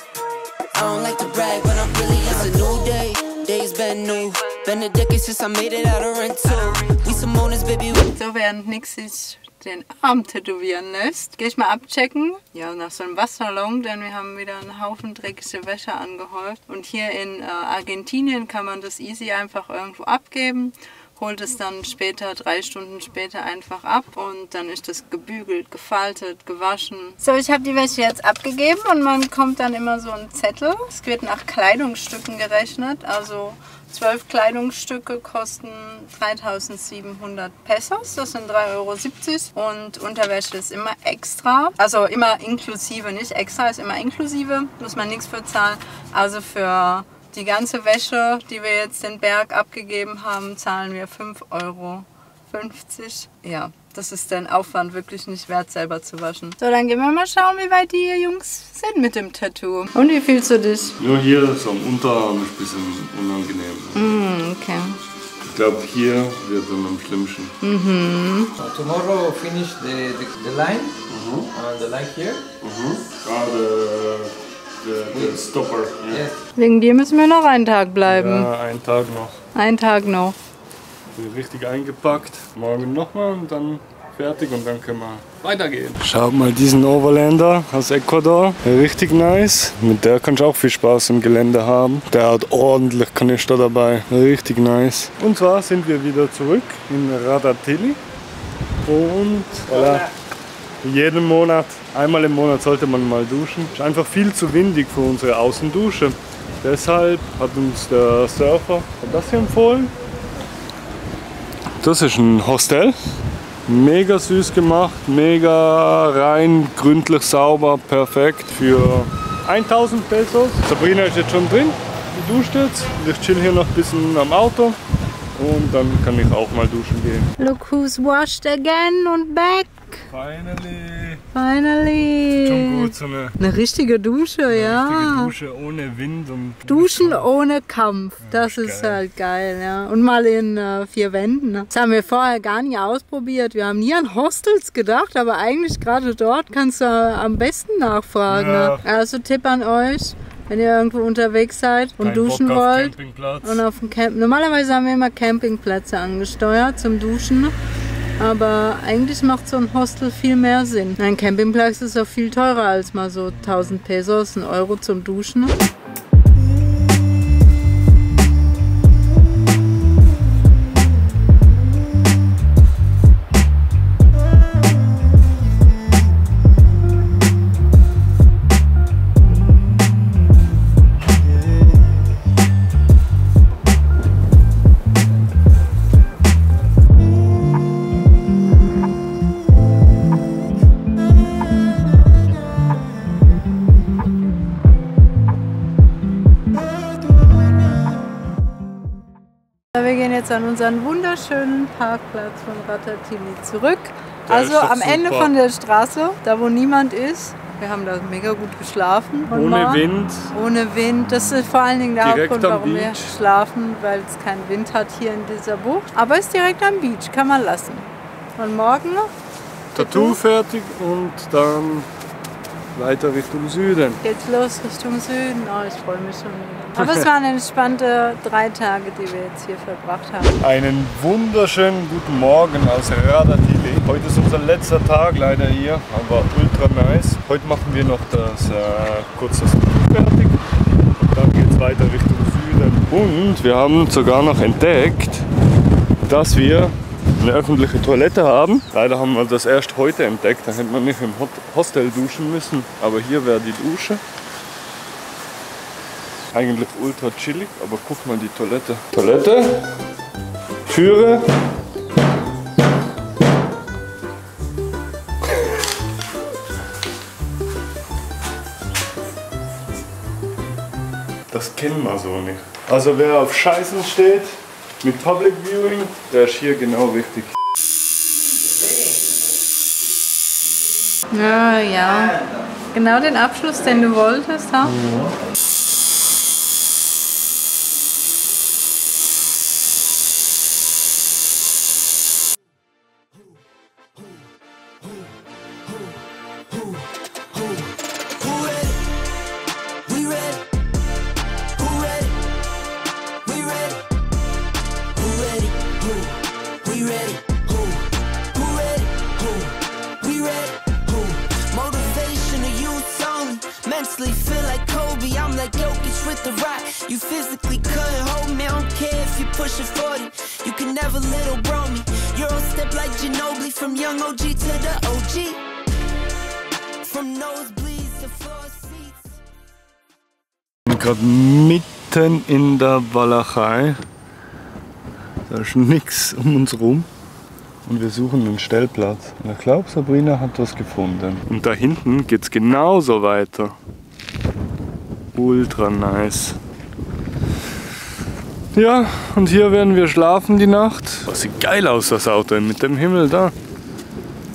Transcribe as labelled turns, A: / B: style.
A: I don't like to brag, but I'm really on. It's a new day, day's been new. Been a decade since I made it out of rental. We baby. we-
B: So, während Nix sich den Arm tätowieren lässt, gehe ich mal abchecken. Ja, nach so einem Wassersalon, denn wir haben wieder einen Haufen dreckige Wäsche angehäuft. Und hier in äh, Argentinien kann man das easy einfach irgendwo abgeben. Holt es dann später, drei Stunden später einfach ab und dann ist das gebügelt, gefaltet, gewaschen. So, ich habe die Wäsche jetzt abgegeben und man bekommt dann immer so einen Zettel. Es wird nach Kleidungsstücken gerechnet, also Zwölf Kleidungsstücke kosten 3700 Pesos, das sind 3,70 Euro. Und Unterwäsche ist immer extra, also immer inklusive, nicht extra, ist immer inklusive, muss man nichts für zahlen. Also für die ganze Wäsche, die wir jetzt den Berg abgegeben haben, zahlen wir 5,50 Euro. Ja, das ist den Aufwand wirklich nicht wert, selber zu waschen. So, dann gehen wir mal schauen, wie weit die Jungs sind mit dem Tattoo. Und wie fühlst du dich?
C: Nur hier so am Unterarm ist ein bisschen unangenehm.
B: Hm, okay.
C: Ich glaube, hier wird dann am schlimmsten.
D: Uh, tomorrow finish the, the, the line and the line here.
C: Gerade der, der Stopper. Ja.
D: Yes.
B: Wegen dir müssen wir noch einen Tag bleiben.
C: ja, einen Tag noch.
B: Einen Tag noch.
C: Richtig eingepackt. Morgen nochmal und dann fertig und dann können wir weitergehen. Schaut mal diesen Overlander aus Ecuador. Richtig nice. Mit der kannst du auch viel Spaß im Gelände haben. Der hat ordentlich Kanister dabei. Richtig nice. Und zwar sind wir wieder zurück in Radatili. Und voilà. Jeden Monat, einmal im Monat sollte man mal duschen. Ist einfach viel zu windig für unsere Außendusche. Deshalb hat uns der Surfer das hier empfohlen. Das ist ein Hostel. Mega süß gemacht, mega rein, gründlich sauber, perfekt für 1000 Pesos. Sabrina ist jetzt schon drin, die duscht jetzt. Ich chill hier noch ein bisschen am Auto und dann kann ich auch mal duschen gehen.
B: Look who's washed again und back.
C: Finally!
B: Finally.
C: Schon gut, so eine
B: Eine richtige Dusche, ja.
C: richtige Dusche ohne Wind und
B: Duschen ohne Kampf, das
C: ist
B: ist
C: geil.
B: halt geil, ja. Und mal in äh, vier Wänden. Ne? Das haben wir vorher gar nie ausprobiert. Wir haben nie an Hostels gedacht, aber eigentlich gerade dort kannst du äh, am besten nachfragen.
C: Ja.
B: Ne? Also Tipp an euch, wenn ihr irgendwo unterwegs seid und
C: Kein
B: duschen
C: Bock auf
B: wollt.
C: Campingplatz.
B: Und auf dem Camp. Normalerweise haben wir immer Campingplätze angesteuert zum Duschen. Aber eigentlich macht so ein Hostel viel mehr Sinn. Ein Campingplatz ist auch viel teurer als mal so 1000 Pesos, ein Euro zum Duschen. Jetzt an unseren wunderschönen Parkplatz von Ratatili zurück.
C: Der
B: also am Ende
C: super.
B: von der Straße, da wo niemand ist. Wir haben da mega gut geschlafen. Und
C: Ohne
B: mal-
C: Wind.
B: Ohne Wind. Das ist vor allen Dingen der
C: Direkt
B: Hauptgrund, warum wir schlafen, weil es keinen Wind hat hier in dieser Bucht. Aber es ist direkt am Beach, kann man lassen. Und morgen
C: Tattoo fertig und dann weiter Richtung Süden.
B: geht's los Richtung Süden. Oh, ich freue mich schon. Aber es waren entspannte drei Tage, die wir jetzt hier verbracht haben.
C: Einen wunderschönen guten Morgen aus Radatili. Heute ist unser letzter Tag leider hier, aber ultra nice. Heute machen wir noch das äh, kurz das Tattoo fertig und dann geht es weiter Richtung Süden. Und wir haben sogar noch entdeckt, dass wir eine öffentliche Toilette haben. Leider haben wir das erst heute entdeckt. Da hätte man nicht im Hostel duschen müssen. Aber hier wäre die Dusche. Eigentlich ultra chillig, aber guck mal die Toilette. Toilette, Türe. Das kennen wir so nicht. Also wer auf Scheißen steht, mit Public Viewing, der ist hier genau richtig.
B: Ja, ja. Genau den Abschluss, den du wolltest, ha?
A: Who never little bro me. Euro step like Ginobili from young OG to the OG. From nosebleeds to floor seats.
C: Sind gerade mitten in der Walachei. Da ist nichts um uns rum. Und wir suchen einen Stellplatz. Und ich glaube, Sabrina hat was gefunden. Und da hinten geht es genauso weiter. Ultra nice. Ja, und hier werden wir schlafen die Nacht. Was sieht geil aus, das Auto mit dem Himmel da.